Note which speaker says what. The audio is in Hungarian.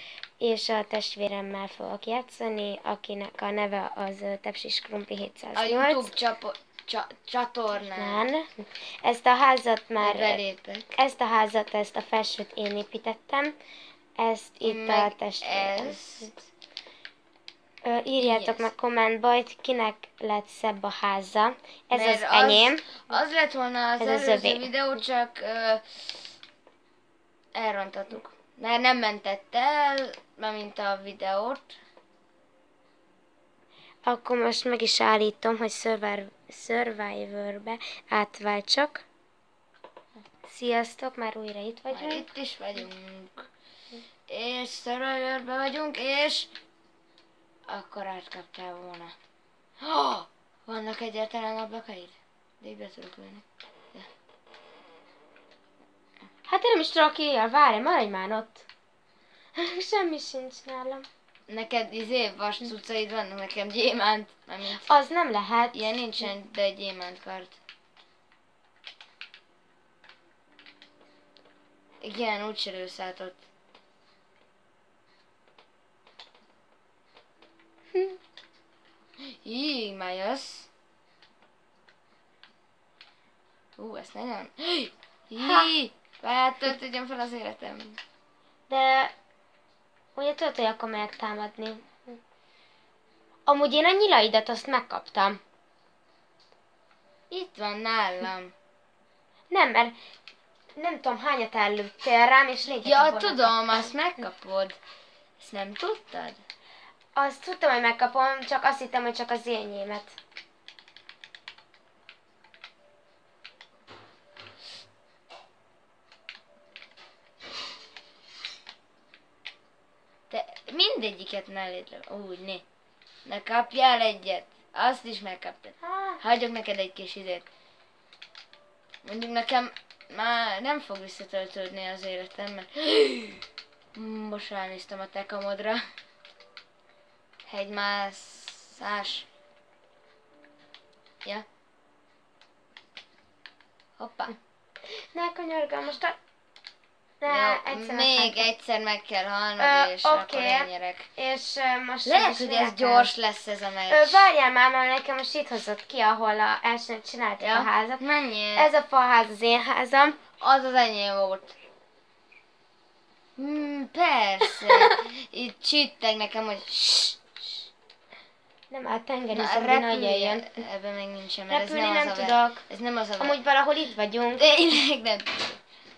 Speaker 1: és a testvéremmel fogok játszani, akinek a neve az Tepsis Krumpi
Speaker 2: A
Speaker 1: 708.
Speaker 2: YouTube csapo, csa, csatornán.
Speaker 1: Ezt a házat már,
Speaker 2: belépek.
Speaker 1: ezt a házat, ezt a felsőt én építettem, ezt itt a
Speaker 2: Meg
Speaker 1: testvérem.
Speaker 2: ezt.
Speaker 1: Ö, írjátok
Speaker 2: Yes.
Speaker 1: meg kommentba, hogy kinek lett szebb a háza. Ez
Speaker 2: Mert
Speaker 1: az enyém.
Speaker 2: Az lett volna az
Speaker 1: Ez az
Speaker 2: előző
Speaker 1: övé.
Speaker 2: videó, csak ö, elrontottuk. Mert nem mentett el, mint a videót.
Speaker 1: Akkor most meg is állítom, hogy Survivor, Survivor-be átváltsak. Sziasztok, már újra itt
Speaker 2: Már
Speaker 1: vagyunk.
Speaker 2: itt is vagyunk. És Survivorbe vagyunk, és akkor átkaptál volna. Oh, vannak egyáltalán ablakaid? De így be tudok ülni.
Speaker 1: Hát én nem is tudok éjjel, várj, maradj már ott. Semmi sincs nálam.
Speaker 2: Neked izé vas cuccaid vannak, nekem gyémánt, mint
Speaker 1: Az nem lehet.
Speaker 2: ilyen nincsen, de egy gyémánt kart. Igen, úgy se lőszálltott. Jé, már jössz. Ú, ezt nagyon... Jé, várjál, töltődjön fel az életem.
Speaker 1: De ugye tudod, hogy akkor megtámadni. Amúgy én a nyilaidat azt megkaptam.
Speaker 2: Itt van nálam.
Speaker 1: Nem, mert nem tudom hányat ellőttél rám, és négyet
Speaker 2: Ja, tudom, azt megkapod. Ezt nem tudtad?
Speaker 1: Azt tudtam, hogy megkapom, csak azt hittem, hogy csak az ényémet.
Speaker 2: Te mindegyiket le. Úgy, né. Ne kapjál egyet. Azt is megkaptad. Hagyok neked egy kis időt. Mondjuk nekem már nem fog visszatöltődni az életem, mert most ránéztem a te kamodra. Hegymászás. Ja. Hoppá.
Speaker 1: ne kanyargam, most a... Ne,
Speaker 2: Jó,
Speaker 1: egyszer
Speaker 2: még
Speaker 1: meghaltam.
Speaker 2: egyszer meg kell halnod,
Speaker 1: Ö,
Speaker 2: és akkor
Speaker 1: oké.
Speaker 2: én nyerek.
Speaker 1: És ö, most...
Speaker 2: Lehet, hogy ez
Speaker 1: kell?
Speaker 2: gyors lesz ez a meccs.
Speaker 1: Ö, várjál már, mert nekem most itt hozott ki, ahol a elsőnek csináltuk
Speaker 2: Ja.
Speaker 1: a házat.
Speaker 2: Menjél.
Speaker 1: Ez a faház az én házam.
Speaker 2: Az az enyém volt. Hmm, persze. Itt csitteg nekem, hogy
Speaker 1: Nem, a tengeri
Speaker 2: Na, repülni,
Speaker 1: nagyon jön.
Speaker 2: ebben meg nincsen, mert
Speaker 1: Repülni
Speaker 2: ez nem,
Speaker 1: nem
Speaker 2: az a
Speaker 1: tudok.
Speaker 2: Ez nem az a
Speaker 1: Amúgy valahol itt vagyunk.
Speaker 2: Tényleg nem.